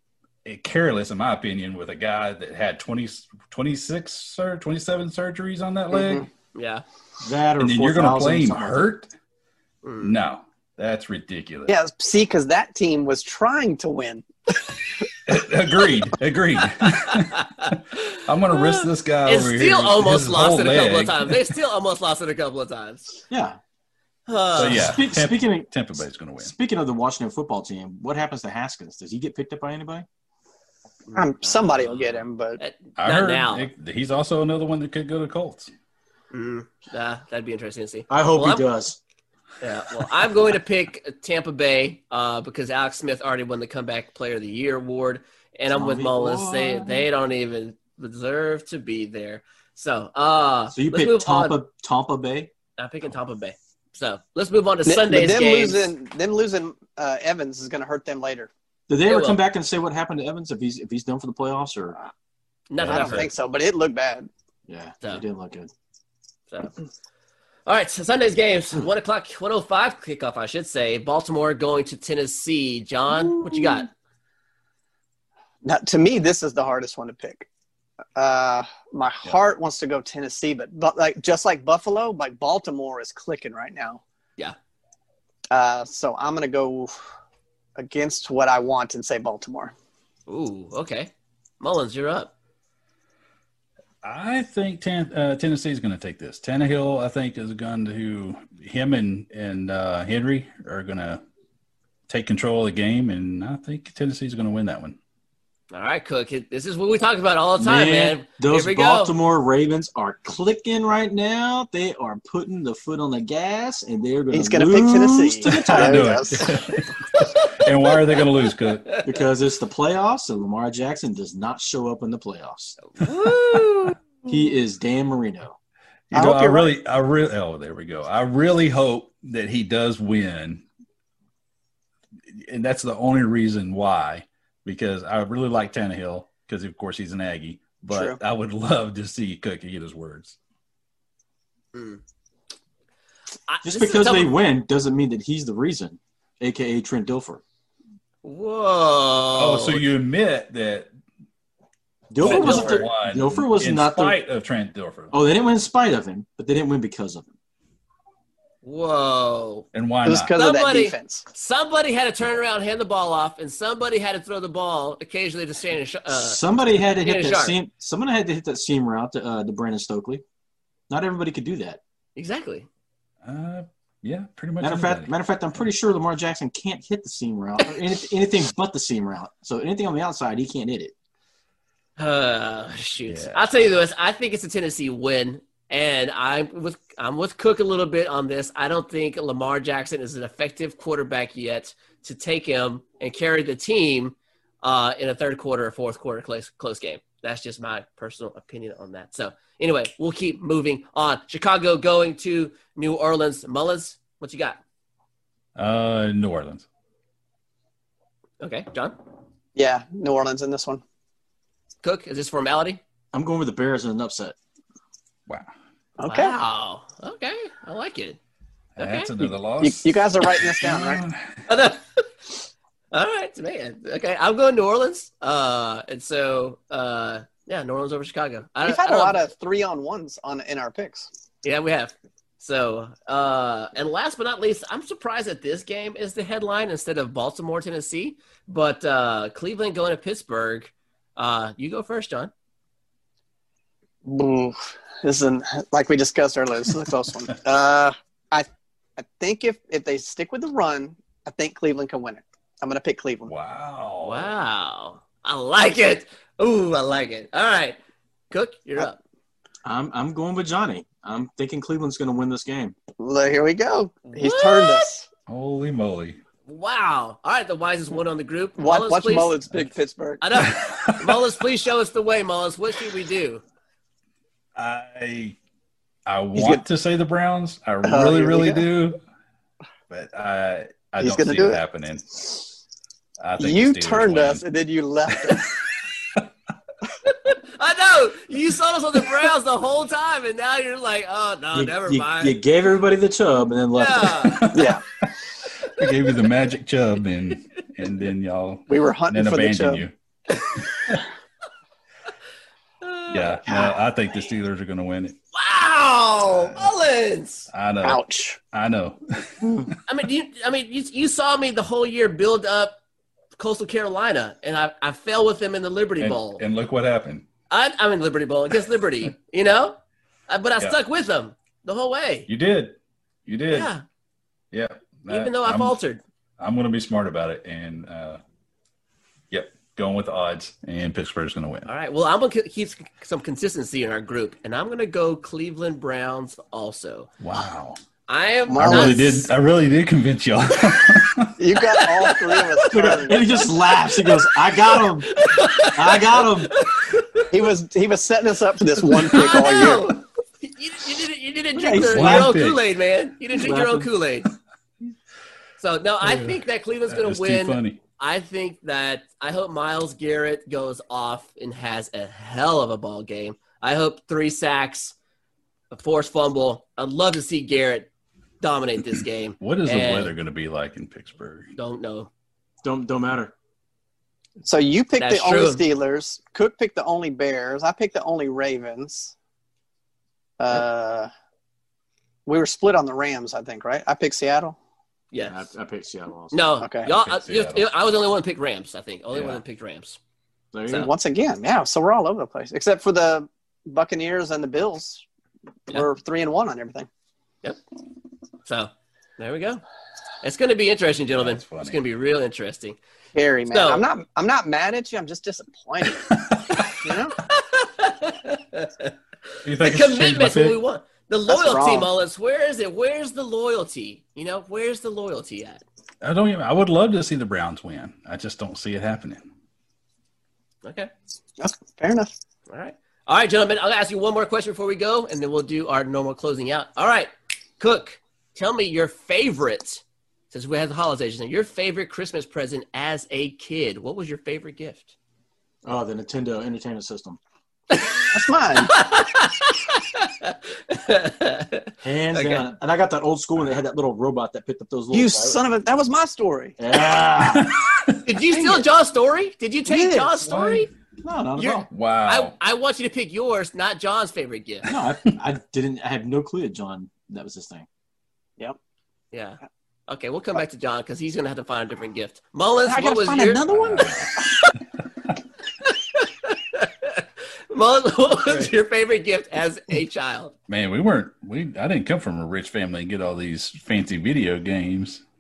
eh, careless, in my opinion, with a guy that had 20, 26 or 27 surgeries on that leg. yeah, That Mm-hmm. or And then you're going to 4,000 play him something like that. hurt? Mm. No, that's ridiculous. Yeah, see, because that team was trying to win. agreed. Agreed. I'm going to risk this guy and over still here. His- almost his lost whole it a couple of leg. times. They still almost lost it a couple of times. Yeah. Uh, So, yeah. Speak- Tampa- speaking of- Tampa Bay's going to win. Speaking of the Washington football team, what happens to Haskins? Does he get picked up by anybody? Um, somebody will get him, but That- I not heard now. it- he's also another one that could go to Colts. Mm, nah, that'd be interesting to see. I hope Well, he does. Yeah, well, I'm going to pick Tampa Bay uh, because Alex Smith already won the Comeback Player of the Year award, and I'm with Tommy Mullins. They boy. they don't even deserve to be there. So, uh, So you let's pick move on. Tampa, Tampa Bay? I'm picking Tampa Bay. So let's move on to Th- but Sunday's them games. losing them losing uh, Evans is going to hurt them later. Did they They ever will. Uh, come back and say what happened to Evans if he's if he's done for the playoffs or Nothing I I've don't heard. think so, but it looked bad. yeah, No. he didn't look good. So. All right, so Sunday's games, one o'clock, one oh five kickoff, I should say. Baltimore going to Tennessee. John, what you got? Now, to me, this is the hardest one to pick. Uh, my Yeah. heart wants to go Tennessee, but, but like just like Buffalo, like Baltimore is clicking right now. Yeah. Uh, so I'm going to go against what I want and say Baltimore. Ooh, okay. Mullins, you're up. I think ten, uh, Tennessee is going to take this. Tannehill, I think, is going to him and and uh, Henry are going to take control of the game, and I think Tennessee's going to win that one. All right, Cook. it- This is what we talk about all the time, man. Those Here we go. Baltimore Ravens are clicking right now. They are putting the foot on the gas, and they're going He's to going to pick Tennessee. to the There I he knew Titans goes. it. and why are they going to lose, Cook? because it's the playoffs, and Lamar Jackson does not show up in the playoffs. Woo! Mm. He is Dan Marino. You I know, hope I, you're really, I really, oh, there we go. I really hope that he does win, and that's the only reason why, because I really like Tannehill, because of course he's an Aggie. But True. I would love to see Cook get his words. Mm. I- Just this is because tough- they win doesn't mean that he's the reason, aka Trent Dilfer. Whoa. Oh, so you admit that Dilfer Trent was Dilfer. the, Dilfer was in not the- spite of Trent Dilfer. oh they didn't win in spite of him, but they didn't win because of him. Whoa. And why It was not? because of that Somebody- defense. Somebody had to turn around, hand the ball off, and somebody had to throw the ball occasionally to Shannon. Sh- Uh, somebody had to hit Shannon that Sharp. seam. Someone had to hit that seam route to, uh, to Brandon Stokely. Not everybody could do that. exactly. Uh, Yeah, pretty much. Matter of fact, anybody. matter of fact, I'm pretty sure Lamar Jackson can't hit the seam route or any, anything but the seam route. So anything on the outside, he can't hit it. Uh, shoot. Yeah. I'll tell you this. I think it's a Tennessee win, and I'm with I'm with Cook a little bit on this. I don't think Lamar Jackson is an effective quarterback yet to take him and carry the team uh, in a third quarter or fourth quarter close, close game. That's just my personal opinion on that. So anyway, we'll keep moving on. Chicago going to New Orleans. Mullins, what you got? Uh, New Orleans. Okay, John Yeah, New Orleans in this one. Cook. Is this formality? I'm going with the Bears in an upset. Wow, Okay. Wow. Okay, I like it. Okay. that's another loss. You, you guys are writing this down, right? Oh, no. All right, man. Okay, I'm going New Orleans. Uh, and so uh, yeah, New Orleans over Chicago. I, We've I had a don't- lot of three on ones on in our picks. yeah, we have. So uh, and last but not least, I'm surprised that this game is the headline instead of Baltimore, Tennessee. But uh, Cleveland going to Pittsburgh. Uh, you go first, John. Ooh, This is an, like we discussed earlier. This is a close one. Uh, I, I think if if they stick with the run, I think Cleveland can win it. I'm gonna pick Cleveland. Wow. Wow, I like it. Ooh, I like it. All right, Cook, Uh, you're up. I'm I'm going with Johnny. I'm thinking Cleveland's going to win this game. Well, here we go. He's turned What? us. Holy moly. Wow. All right, the wisest one on the group. Watch, Mullins, watch please. Mullins pick Pittsburgh. I know. Mullins, please show us the way, Mullins. What should we do? I I He's want to say the Browns. I really, Oh, here we really go. do. But I I He's don't gonna see do it, it. happening. I think You the Steelers turned win. us and then you left us. I know you sold us on the Browns the whole time, and now you're like, oh no, you, never you- mind. you gave everybody the chub and then left. it. yeah. yeah, I gave you the magic chub and and then y'all we were and hunting then for the show. abandoned you. Yeah. No, I think the Steelers are gonna win it. Wow, Mullins. I know. Ouch. I know. I mean, you, I mean, you, you saw me the whole year build up Coastal Carolina, and I, I fell with them in the Liberty And, Bowl. and look what happened. I, I'm in Liberty Bowl against Liberty, you know, I, but I Yeah. stuck with them the whole way. You did. You did. Yeah, Yeah. even though I I'm- faltered. I'm going to be smart about it, and uh, yep, going with the odds, and Pittsburgh's going to win. All right. Well, I'm gonna ke- keep some consistency in our group, and I'm gonna go Cleveland Browns also. Wow, I am. I I not- really did. I really did convince y'all. You got all three of us And turned. he just laughs. He goes, "I got him. I got him." He was he was setting us up for this one pick all year. I know. You, you didn't. You didn't Yeah, drink he's your, your own laughing. Kool Aid, man. You didn't drink your own Laughing. Kool Aid. So no, I Yeah. think that Cleveland's That gonna was too win. funny. I think that I hope Miles Garrett goes off and has a hell of a ball game. I hope three sacks, a forced fumble. I'd love to see Garrett dominate this game. What is And- the weather going to be like in Pittsburgh? Don't know. Don't don't matter. So you picked That's the only true. Steelers. Cook picked the only Bears. I picked the only Ravens. Uh, we were split on the Rams, I think, right? I picked Seattle. Yes. I, I picked Seattle. Also. No, Okay. y'all. I I, picked Seattle. I was the only one who picked Rams. I think only Yeah. one that picked Rams. There you So- go. Once again, yeah. So we're all over the place, except for the Buccaneers and the Bills. Yeah. We're three and one on everything. So there we go. It's going to be interesting, gentlemen. That's funny. It's going to be real interesting. Scary man. So- I'm not. I'm not mad at you. I'm just disappointed. you know. the You think I should change my commitment's what we pick? want. The That's loyalty, wrong. Mullins. Where is it? Where's the loyalty? You know, where's the loyalty at? I don't. Even, I would love to see the Browns win. I just don't see it happening. Okay. Fair enough. All right. All right, gentlemen. I'll ask you one more question before we go, and then we'll do our normal closing out. All right, Cook, tell me your favorite. Since we had the holidays, your favorite Christmas present as a kid. What was your favorite gift? Oh, the Nintendo Entertainment System, That's mine. hands Okay. down. And I got that old school one that had that little robot that picked up those little. you son of a. That was my story. Yeah. Did you Dang steal it. John's story? Did you take Yes. John's story? No, not at You're- all. I, Wow. I want you to pick yours, not John's favorite gift. No, I, I didn't. I had no clue that John that was his thing. Yeah. Okay, we'll come back to John because he's gonna have to find a different gift. Mullins, I what gotta was find your another one. Mullen, what was your favorite gift as a child? Man, we weren't. We I didn't come from a rich family and get all these fancy video games.